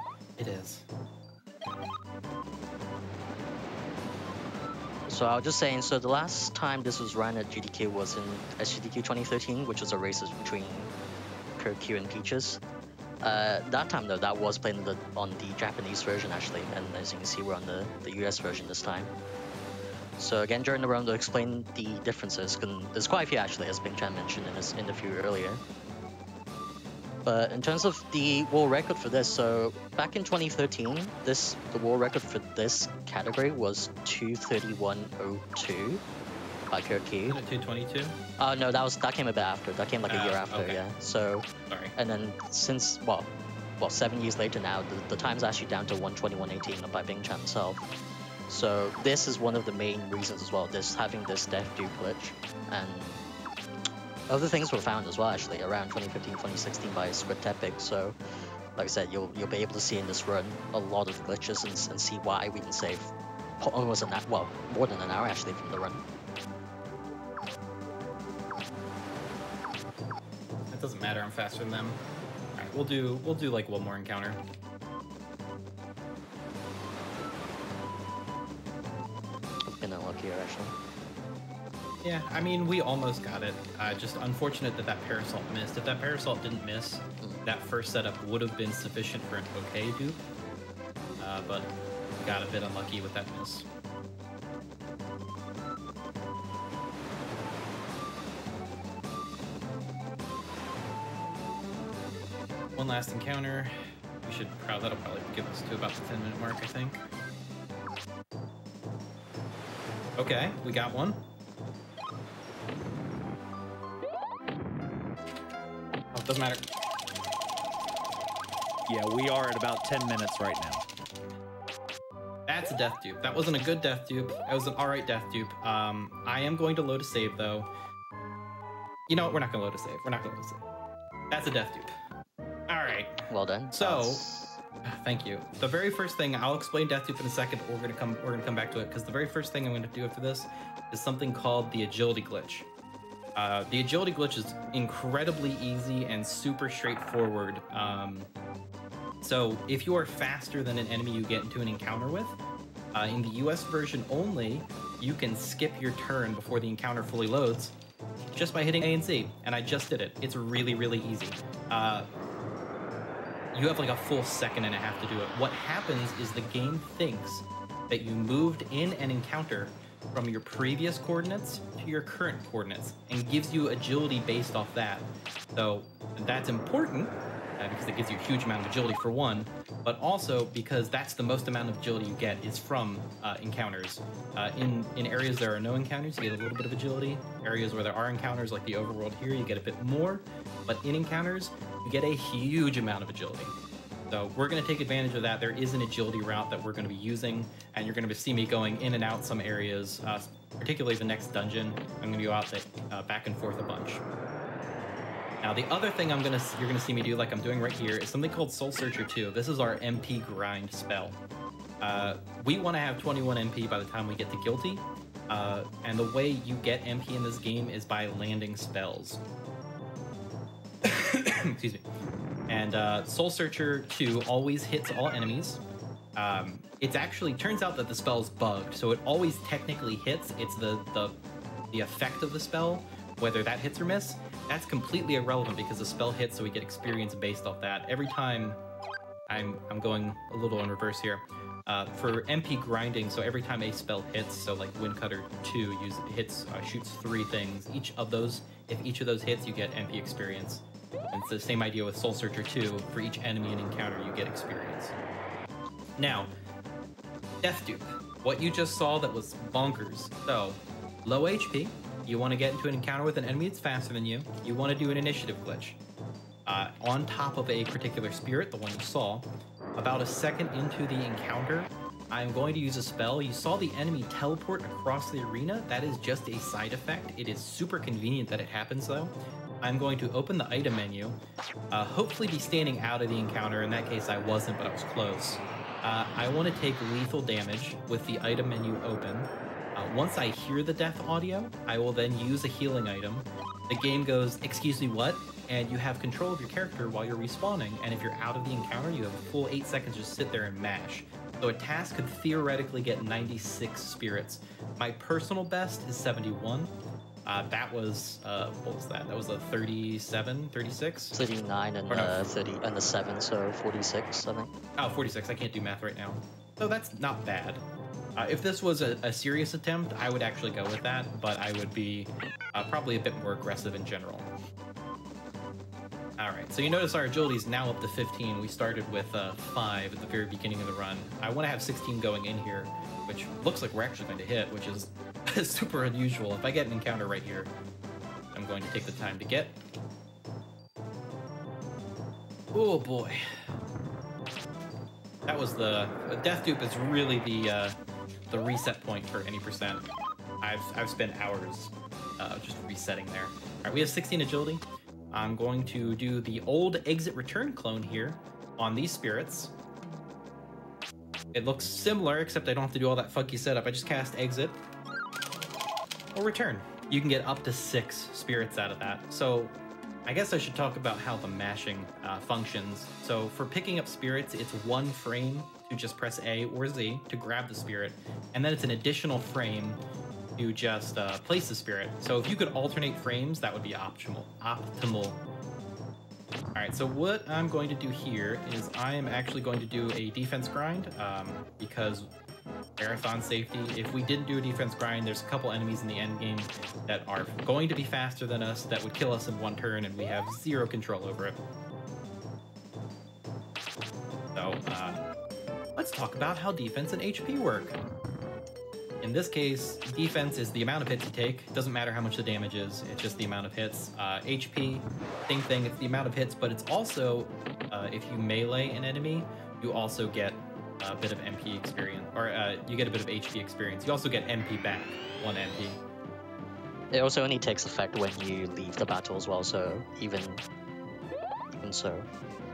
I was just saying, so the last time this was run at GDQ was in SGDQ 2013, which was a race between KirKU and Peaches. Uh, that time though, that was played on the, on the Japanese version actually, and as you can see, we're on the, the US version this time. So again, during the round, I'll explain the differences. There's quite a few actually, as Bing Chan mentioned in his interview earlier. But in terms of the world record for this, so back in 2013, this the world record for this category was 231.02 by Kirky. Isn't 222? Uh, no, that was that came a bit after. That came like a Ah, year after, okay. yeah. So Sorry. and then since well, well, seven years later now, the, the time's actually down to 121.18 by Bing Chan himself. So this is one of the main reasons as well. This having this death dupe glitch, and Other things were found as well, actually, around 2015, 2016 by Script Epic. So, like I said, you'll you'll be able to see in this run a lot of glitches and, and see why we can save almost an hour, well, more than an hour actually from the run. It doesn't matter. I'm faster than them. All right, we'll do we'll do like one more encounter. Been unlucky here, actually. Yeah, I mean, we almost got it. Uh, just unfortunate that that Parasol missed. If that Parasol didn't miss, that first setup would have been sufficient for an okay dupe. Uh, but got a bit unlucky with that miss. One last encounter. We should probably, that'll probably get us to about the 10 minute mark, I think. Okay, we got one. It doesn't matter. Yeah, we are at about 10 minutes right now. That's a death dupe. That wasn't a good death dupe. It was an alright death dupe. Um, I am going to load a save though. You know what? We're not gonna load a save. We're not gonna load a save. That's a death dupe. Alright. Well done. So That's- Thank you. The very first thing I'll explain Death Dupe in a second. but We're gonna come. We're gonna come back to it because the very first thing I'm going to do after this is something called the agility glitch. Uh, the agility glitch is incredibly easy and super straightforward. Um, so if you are faster than an enemy you get into an encounter with, uh, in the U.S. version only, you can skip your turn before the encounter fully loads, just by hitting A and C. And I just did it. It's really, really easy. Uh, you have like a full second and a half to do it. What happens is the game thinks that you moved in an encounter from your previous coordinates to your current coordinates and gives you agility based off that. So that's important uh, because it gives you a huge amount of agility for one, but also because that's the most amount of agility you get is from uh, encounters. Uh, in in areas there are no encounters, you get a little bit of agility. Areas where there are encounters, like the overworld here, you get a bit more. But in encounters, you get a huge amount of agility. So we're going to take advantage of that. There is an agility route that we're going to be using, and you're going to see me going in and out some areas, uh, particularly the next dungeon. I'm going to go out the, uh, back and forth a bunch. Now, the other thing I'm gonna you're gonna see me do, like I'm doing right here, is something called Soul Searcher 2. This is our MP grind spell. Uh, we want to have 21 MP by the time we get to Guilty, uh, and the way you get MP in this game is by landing spells. Excuse me. And uh, Soul Searcher 2 always hits all enemies. Um, it's actually turns out that the spell's bugged, so it always technically hits. It's the the the effect of the spell, whether that hits or miss. That's completely irrelevant because the spell hits, so we get experience based off that. Every time, I'm I'm going a little in reverse here. Uh, for MP grinding, so every time a spell hits, so like Windcutter 2 use, hits uh, shoots three things. Each of those, if each of those hits, you get MP experience. And it's the same idea with Soul Searcher 2. For each enemy and encounter, you get experience. Now, Death Dupe. What you just saw that was bonkers. So, low HP. You want to get into an encounter with an enemy that's faster than you. You want to do an initiative glitch. Uh, on top of a particular spirit, the one you saw, about a second into the encounter, I'm going to use a spell. You saw the enemy teleport across the arena. That is just a side effect. It is super convenient that it happens though. I'm going to open the item menu, uh, hopefully be standing out of the encounter. In that case, I wasn't, but I was close. Uh, I want to take lethal damage with the item menu open. Uh, once I hear the death audio, I will then use a healing item. The game goes, excuse me, what? And you have control of your character while you're respawning. And if you're out of the encounter, you have a full eight seconds to sit there and mash. So a task could theoretically get 96 spirits. My personal best is 71. Uh, that was, uh, what was that? That was a 37, 36? 39 and no. uh, 30 and the 7, so 46, I think. Oh, 46. I can't do math right now. So that's not bad. Uh, if this was a, a serious attempt, I would actually go with that, but I would be uh, probably a bit more aggressive in general. Alright, so you notice our agility is now up to 15. We started with uh, 5 at the very beginning of the run. I want to have 16 going in here, which looks like we're actually going to hit, which is super unusual. If I get an encounter right here, I'm going to take the time to get. Oh boy. That was the Death Dupe is really the uh, the reset point for any percent. I've I've spent hours uh, just resetting there. All right, we have 16 agility. I'm going to do the old exit return clone here on these spirits. It looks similar, except I don't have to do all that funky setup. I just cast exit or return. You can get up to six spirits out of that. So I guess I should talk about how the mashing uh, functions. So for picking up spirits, it's one frame to just press A or Z to grab the spirit, and then it's an additional frame to just uh, place the spirit. So if you could alternate frames, that would be optimal. Optimal. All right, so what I'm going to do here is I am actually going to do a defense grind um, because marathon safety. If we didn't do a defense grind, there's a couple enemies in the end game that are going to be faster than us that would kill us in one turn, and we have zero control over it. So uh, let's talk about how defense and HP work. In this case, defense is the amount of hits you take. It doesn't matter how much the damage is, it's just the amount of hits. Uh, HP, same thing, it's the amount of hits, but it's also, uh, if you melee an enemy, you also get a bit of MP experience, or uh, you get a bit of HP experience. You also get MP back, one MP. It also only takes effect when you leave the battle as well, so even, even so.